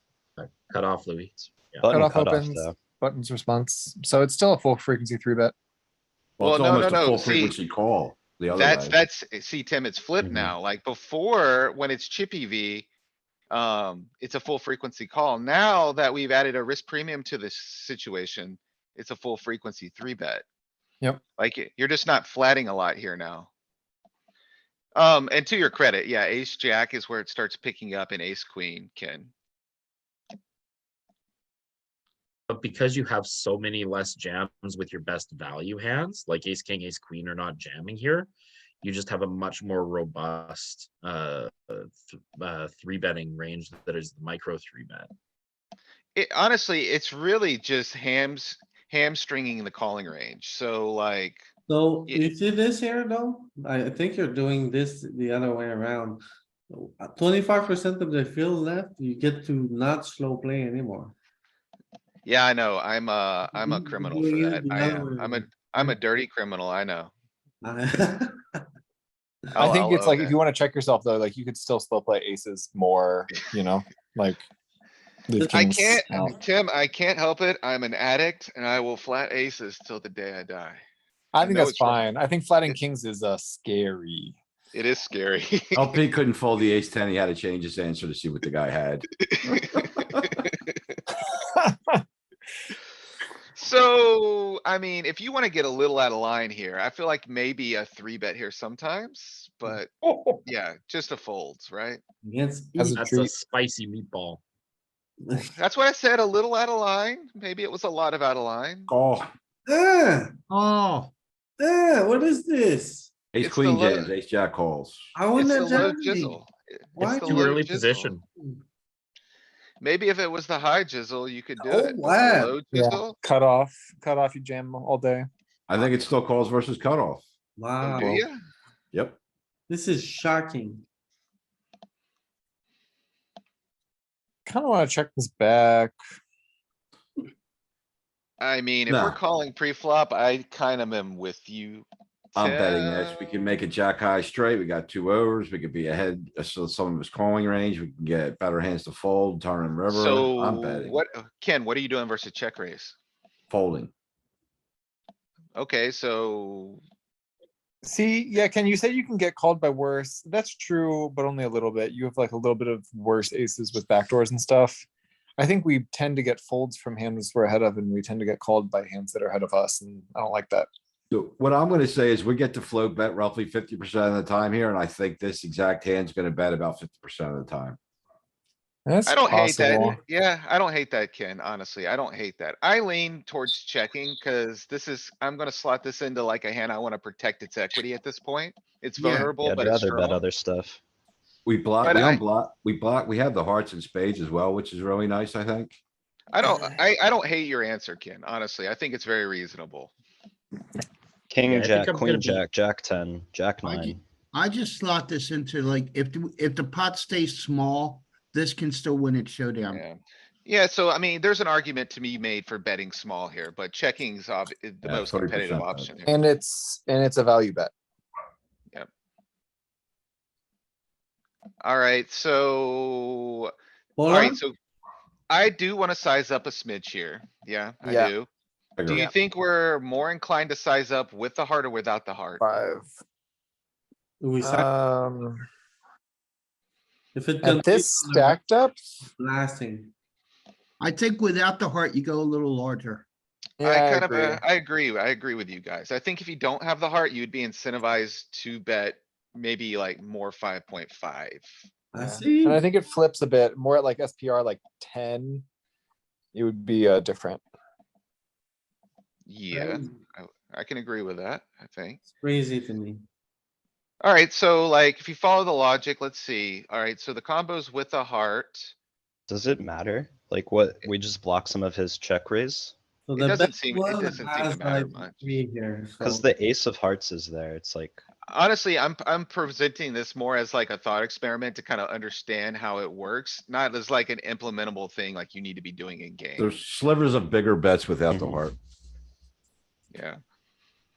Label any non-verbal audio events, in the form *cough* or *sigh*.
cut off Louis. Yeah. Button Cutoff cutoff opens. stuff. buttons response. So it's still a full frequency three bet. Well, Well, it's no, no, almost no, a full see, frequency call. The other Mm-hmm. That's, way. that's, eh, see, Tim, it's flipped Mhm. now, like before, when it's chippy V. Um, it's a full frequency call. Now that we've added a risk premium to this situation, it's a full frequency three bet. Yep. Like, y- you're just not flatting a lot here now. Um, and to your credit, yeah, ace jack is where it starts picking up and ace queen, Ken. But because you have so many less jams with your best value hands, like ace, king, ace, queen are not jamming here. You just have a much more robust uh, uh, th- uh three betting range that is the micro three bet. It honestly, it's really just hams, hamstringing the calling range. So like, So Yeah. you see this here though? I I think you're doing this the other way around. Twenty-five percent of the field left, you get to not slow play anymore. yeah, I know, I'm a, I'm a Mhm, criminal yeah, for yeah, that. you I know, am, I'm a, yeah. I'm a dirty criminal, I know. I I'll- think I'll it's like own if Oh, it. you want to check yourself though, like you could still slow play aces more, you know, like. leave I kings can't, out. Tim, I can't help it. I'm an addict and I will flat aces till the day I die. I I think know that's it's wrong. fine. I think flatting It's- kings is uh scary. It is scary. *laughs* LP Oh, couldn't fold the ace ten. He had to change his answer to see what the guy had. So, I mean, if you wanna get a little out of line here, I feel like maybe a three bet here sometimes, *laughs* but yeah, just a folds, right? *laughs* Against. *laughs* As a That's a treat. spicy meatball. each- That's why I said a little out of line. Maybe it was a lot of out of line. Oh, Ah, Oh, ah, what is this? ace It's the queen low- jams, ace jack calls. I It's wouldn't the have low jammed these. jizzle. It- Why it's the do too low you- early jizzle. position. Maybe if it was the high jizzle, you could do Oh, it. but the wow. low Yeah. jizzle? Cut off, cut off, you jam all day. I think it's still calls versus cutoff. Oh, Wow, Do ya? Yep. this is shocking. Kind of want to check this back. I mean, if we're Nah. calling pre-flop, I kind of am with you. I'm betting this. We Tim. can make a jack high straight. We got two overs. We could be ahead. uh, So some of his calling range, we can get better hands to fold, turn and river. So I'm betting what, uh, Ken, what are you doing versus check raise? folding. Okay, so See, yeah, Ken, you said you can get called by worse. That's true, but only a little bit. You have like a little bit of worse aces with backdoors and stuff. I think we tend to get folds from hands we're ahead of, and we tend to get called by hands that are ahead of us, and I don't like that. So what I'm gonna say is we get to float bet roughly fifty percent of the time here, and I think this exact hand's gonna bet about fifty percent of the time. That's I don't hate possible. that. Yeah, I don't hate that, Ken, honestly. I don't hate that. I lean towards checking because this is, I'm gonna slot this into like a hand. I wanna protect its equity at this point. It's Yeah. Yeah, vulnerable, I'd but it's rather bet strong. other stuff. We block, But we I- unblock, we block, we have the hearts and spades as well, which is really nice, I think. I don't, I, I don't hate your answer, Ken, honestly. I think it's very reasonable. Yeah, I King and think jack, I'm gonna queen, be- jack, jack ten, jack I nine. I just slot this into like, if, the- if the pot stays small, this can still win at showdown. Yeah. Yeah, so I mean, there's an argument to be made for betting small here, but checking's ob- is the Yeah, most competitive 40% bet. option. here. And it's and it's a value bet. Alright, so, Polar, alright, so I do wanna size up a smidge here. Yeah, I Yeah. do. Do Figure you it. think we're more inclined to size up with the heart or without the heart? Five. do we sack- Um, if it Uh, at this continues on the right, stacked up, Blasting. I think without the heart, you go a little larger. yeah, I I kind of, agree. uh, I agree, I agree with you guys. I think if you don't have the heart, you'd be incentivized to bet maybe like more five point five. I Yeah. see. and I think it flips a bit more at like SPR like ten. It would be uh different. Yeah, I can agree with that, I think. It's Crazy to me. Alright, so like, if you follow the logic, let's see. Alright, so the combos with the heart. Does it matter? Like what, we just block some of his check raise? So It the doesn't best seem- it one doesn't seem to has, matter like, much. Three here, Cause so- the ace of hearts is there. It's like, Honestly, I'm, I'm presenting this more as like a thought experiment to kind of understand how it works, not as like an implementable thing like you need to be doing in game. There's slivers of bigger bets without the Mhm. heart. Yeah.